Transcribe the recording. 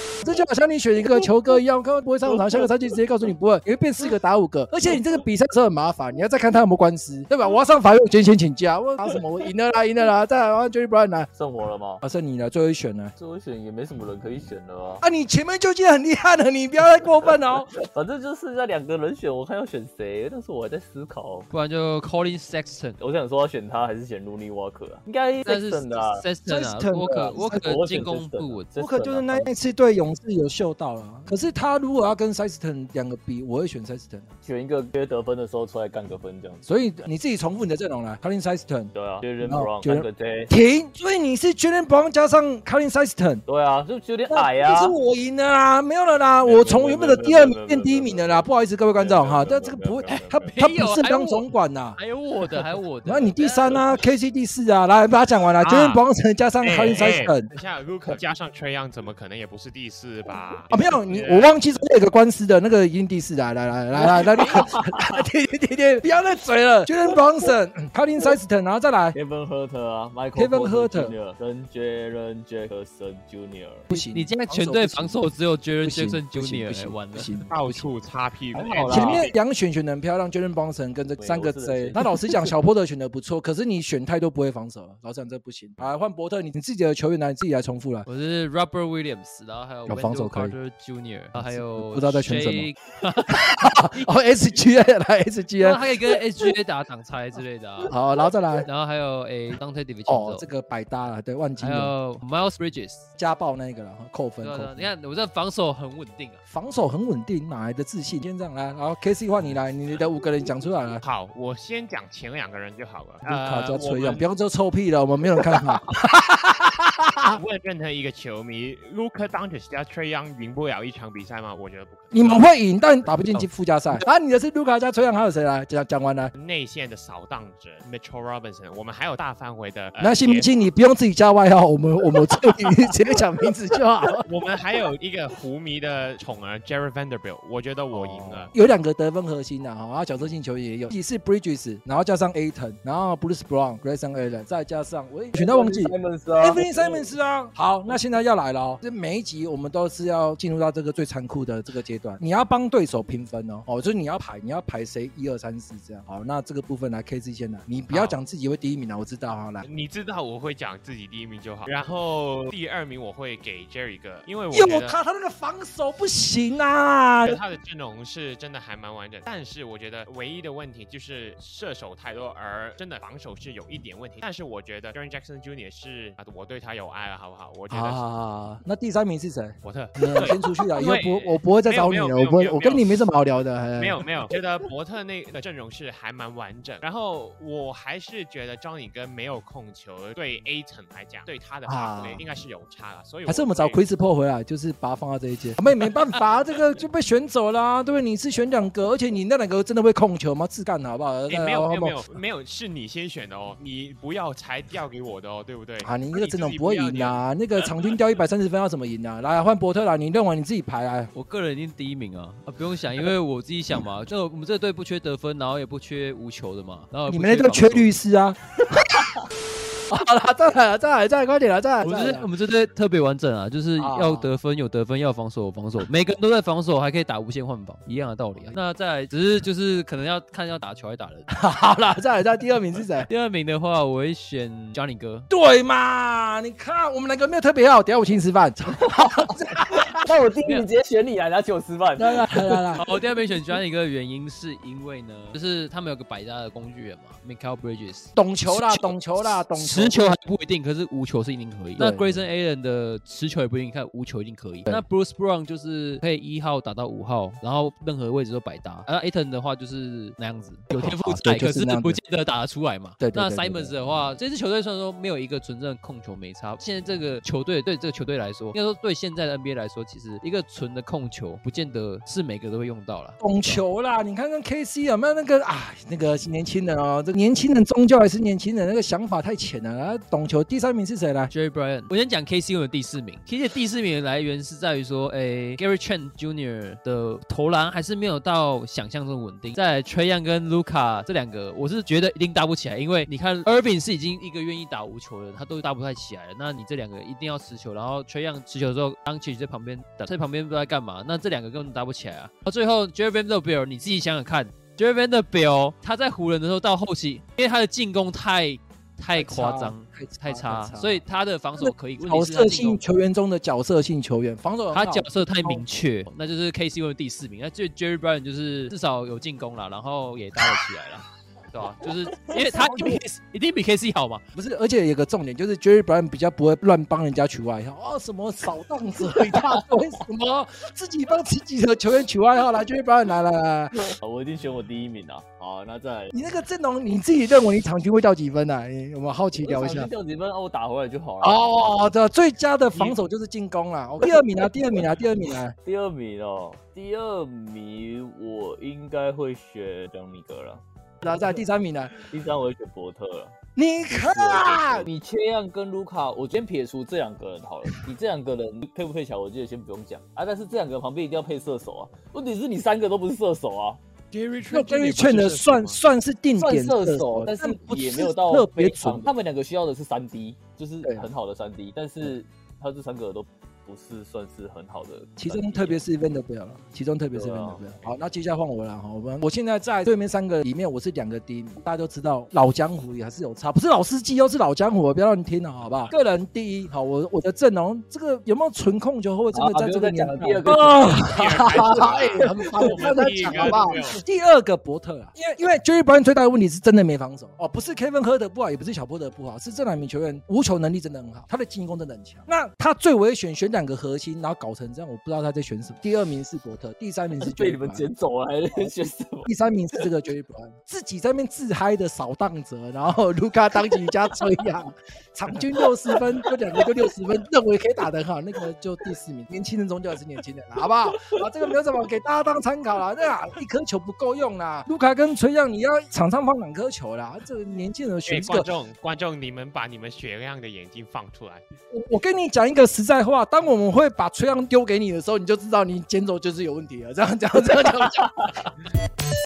这就好像你选一个球哥一样，刚刚不会上场，下个赛季直接告诉你不会，你会变四个打五个，而且你这个比赛的时候很麻烦，你要再看他有没有官司，对吧？我要上法院，我先先请假，我打什么？我赢了啦，赢了啦，再来我要 Jerry Brown 来，剩我了吗？啊，剩你了，最后一选了。最后选也没什么人可以选了啊，啊，你前面就已经很厉害了，你不要再过分哦。反正就是那两个人选，我看要选谁，但是我还在思考。不然就 Colin Sexton，我想说要选他还是选 Looney Walker 啊？应该但是真的啊， Sexton 啊 Sexton 啊，Walker 我 Walker 会选进攻 Sexton 啊不稳，我可 Sexton 就啊是那好一次对勇士有秀到了，可是他如果要跟 Sexton 两个比，我会选 Sexton。选一个约得分的时候出来干个分这样子。所以你自己重复你的阵容来，Colin Sexton 对啊，Jalen No， Brown 哦 Jalen- 干个 J，停，所以你是 Jalen Brown 加上 Colin Sexton。对啊，就有点那矮啊这是。我赢的啦，没有了啦，我从原本的第二名变第一名的啦，不好意思各位观众哈，但这个不会，他他不是当总管呐。还有我 的，还有我的。然后你第三啊，KC 第四啊，来把它讲完了，Jalen Brown 加上哎 Colin 哎 Sexton 等一下 l u k 加上 Trey Young 怎么可能也不是第四吧？啊，没有你，我忘记中间有个官司的那个已经第四来来来来来来，你停停停停，不要再嘴了。Jalen Brunson、Colin 嗯 Sexton，然后再来， Kevin Herter 啊，Michael Kevin Porter Herter Jr. 跟 Jalen Jackson Jr. 不行，你现在全队防守只有 Jaren 不行 Jackson 不行 Jr. 不哎行完了不。行。到处擦屁股，哎还好啦 前面两选选的很漂亮，Jalen Brunson 跟这对三个我是的 J。那老实讲，小波特选的不错，可是你选太多不会防守了。老实讲，这不行。来换伯特，你你自己的球员来，你自己来重复了。 我是 Robert Williams，然后还有有防守 Wendell 可以 Carter Jr.，然后还有不知道在选什么 Shai- 哦，SGA 来然后 SGA，还可以跟 SGA 打挡拆之类的啊。 好，然后再来。然后啊还有诶 Dante d i v i c 哦 e，这个百搭了，对，万金还油有 Miles Bridges，家暴那个了，扣分对扣啊对啊分。你看我这防守很稳定啊。防守很稳定，哪来的自信？先这样来，然后 K C 换你来，你的五个人讲出来了。好，我先讲前两个人就好了。卢卡加呃，我崔杨，们不要再臭屁了，我们没有人看 好。啊问任何一个球迷，Luka Doncic 加 Trey Young 赢不了一场比赛吗？我觉得不可能。你们会赢，但打不进去附加赛。啊，你的是卢卡加崔杨，还有谁啊来？讲讲完了。内线的扫荡者 Mitchell Robinson，我们还有大范围的，呃那新明，星你不用自己加外号，我 们我们这里直接讲名字就好了。也我们还有一个湖迷的宠儿 Jerry Vanderbilt，我觉得 我赢了。有两个得分核心啊的哈，然后角色进球也有，也是 Bridges，然后加上 Aton，然后 Bruce Brown、Grayson Allen，再加上我选到忘记 Simons 啊哎 e v e n Simons 啊。好，那现在要来了哦，这每一集我们都是要进入到这个最残酷的这个阶段，你要帮对手评分哦，哦，就是你要排，你要排谁一二三四这样。好，那这个部分来 K C 先来，你不要好讲自己会第一名啊，我知道哈，来。你知道我会讲自己第一名就好，然后第二名我会给 Jerry 哥，因为我因觉为我得靠，他那个防守不行 啊！他的阵容是真的还蛮完整，但是我觉得唯一的问题就是射手太多，而真的防守是有一点问题。但是我觉得 Jaren Jackson Jr. 是啊，我对他有爱了，好不好？我觉得啊，嗯那第三名是 谁？伯特。你先出去了，以后对不，我不会再找你没有了，没有我不没会，有我跟你没什么好聊的。哎没有，没有，觉得伯特那个阵容是还蛮完整，然后我还是觉得张宇哥没有控球，对 A 层来讲，对他的发挥啊应该是有差了，所以还是我们找会 Chris Paul 回来，就是把他放到这一届。我们也没办法，这个就被选走啦、对不对？你是选两个，而且你那两个真的会控球吗？自干好不好？诶没有来没有没有没有，是你先选的哦，你不要才调给我的哦，对不对？啊，你那个自真己的不会要赢你啊！那个场均掉一百三十分要怎么赢啊？来换伯特啦，你认完你自己排来。我个人一定第一名啊啊，不用想，因为我自己想嘛，就我们这队不缺得分，然后也不缺无球的嘛，然后也你不们那缺队缺防守律师啊！好了，再来了，再来，再来，快点了，再来，我再们来这我们这队特别完整啊，就是啊要得分有得分，要防守有防守，每个人都在防守，还可以打无限换防，一样的道理啊。那再来，只是就是可能要看要打球还打人。好了，再来，再来，第二名是谁？第二名的话，我会选 Johnny 哥。对嘛？你看我们两个没有特别好，等一下我请你吃饭。那我第一名直接选你啊，拿酒吃饭。来来来来，好，我第二名选 Johnny 哥的原因是因为呢，就是他们有个百搭的工具人嘛，Michael Bridges。懂球啦，懂球啦，懂持球还不一定，可是无球是一定可以。那对 Grayson Allen 的持球也不一定，看无球一定可以。那 Bruce Brown 就是可以一号打到五号，然后任何位置都百搭。啊那 Aton 的话就是那样子，有天 赋啊对在，就可是是那样子不见得打得出来嘛。对对对那对 Simons 的话，这支球队虽然说没有一个纯正的控球没差，现在这个球队对这个球队来说，应该说对现在的 NBA 来说，其实一个纯的控球，不见得是每个都会用到啦。懂球啊啦！你看跟 KC 有没有那个啊？那个年轻人哦，这个年轻人终究还是年轻人，那个想法太浅了。啊，懂球第三名是谁来？ Jerry Bryant，我先讲 KC 我的第四名。KC 的第四名的来源是在于说，诶 g a r y Trent Jr. 的投篮还是没有到想象中稳定。在 Trey Young 跟 Luca 这两个，我是觉得一定搭不起来，因为你看 Irving 是已经一个愿意打无球的人，他都搭不太起来了。那你这两个一定要持球，然后 Trey Young 持球之后 d u n c i 在旁边打，在旁边不知道在干嘛，那这两个根本搭不起来啊。到最后 Jerry Vanderbilt，你自己想想看，Jerry Vanderbilt 他在湖人的时候到后期，因为他的进攻太太夸张。，啊太差，所以他的防守可以。角问题是他色进性攻球员中的角色性球员，防守很他好啊哦角色太明确，那就是 KC 的第四名。那就 Jerry Brown 就是至少有进攻了，然后也搭得起来了，对吧、 就是因为他一定比 KC 一定比 KC 好嘛。不是，而且有个重点就是 Jerry Brown 比较不会乱帮人家取外号哦，什么扫荡者一大堆，什么自己帮自己的球员取外号来，Jerry Brown 来来来，来啊我一定选我第一名啊！好，那再来你那个阵容你自己认为你场均会掉几分呢、啊？你我们好奇聊一下我。掉几分啊？我打回来就好了。哦，对，最佳的防守就是进攻啦。哦，第二名啊，第二名啊，第二名啊。第二名哦，第二名我应该会选张尼格了，然后在第三名呢？第三我会选伯特了。你看，你切样跟卢卡，我先撇除这两个人 好了。你这两个人配不配球，我觉得先不用讲啊。但是这两个人旁边一定要配射手啊。问题是你三个都不是射手啊， Jerry 那 Trent Gary Trent 的算算是定算点射手手，，但是不也是没有到特别非常准。他们两个需要的是三 D，就是对啊很好的三 D，但是他这三个都不是算是很好的 3D 啊。其中特别是 Vanderbilt 了，其中特别是对啊 Vanderbilt。好，那接下来换我了哦哈。我们我现在在对面三个里面，我是两个第一名。大家都知道老江湖也还是有差，不是老司机哦，是老江湖，不要让你听了哦好不啊好？个人第一，好，我我的阵容这个有没有纯控球后卫？真的啊在不这用个再讲年了代第二个啊， 第二还是很好， 我刚才讲好不好第一个？哦第二个伯特啊，因为因为 Jerry Brown 最大的问题是真的没防守哦，不是 Kevin 科德不好，也不是小波德不好，是这两名球员无球能力真的很好，他的进攻真的很强。那他最危险选两个核心，然后搞成这样，我不知道他在选什么。第二名是伯特，第三名 是被 Jerry 你们 Brown。捡走了，还是选什么？第三名是这个 Jerry Brown，自己在那边自嗨的扫荡者，然后卢卡当局加崔杨，啊场均六十分，就两个就六十分，认为可以打得很好，那个就第四名。年轻人终究还是年轻人啦，好不好？啊，这个没有什么给大家当参考啦。那啊一颗球不够用啦，卢卡跟崔杨你要场上放两颗球啦，这个年轻人哎选这观个。众观众，你们把你们雪亮的眼睛放出来。我我跟你讲一个实在话，当我们会把崔杨丢给你的时候，你就知道你捡走就是有问题了。这样这样这样这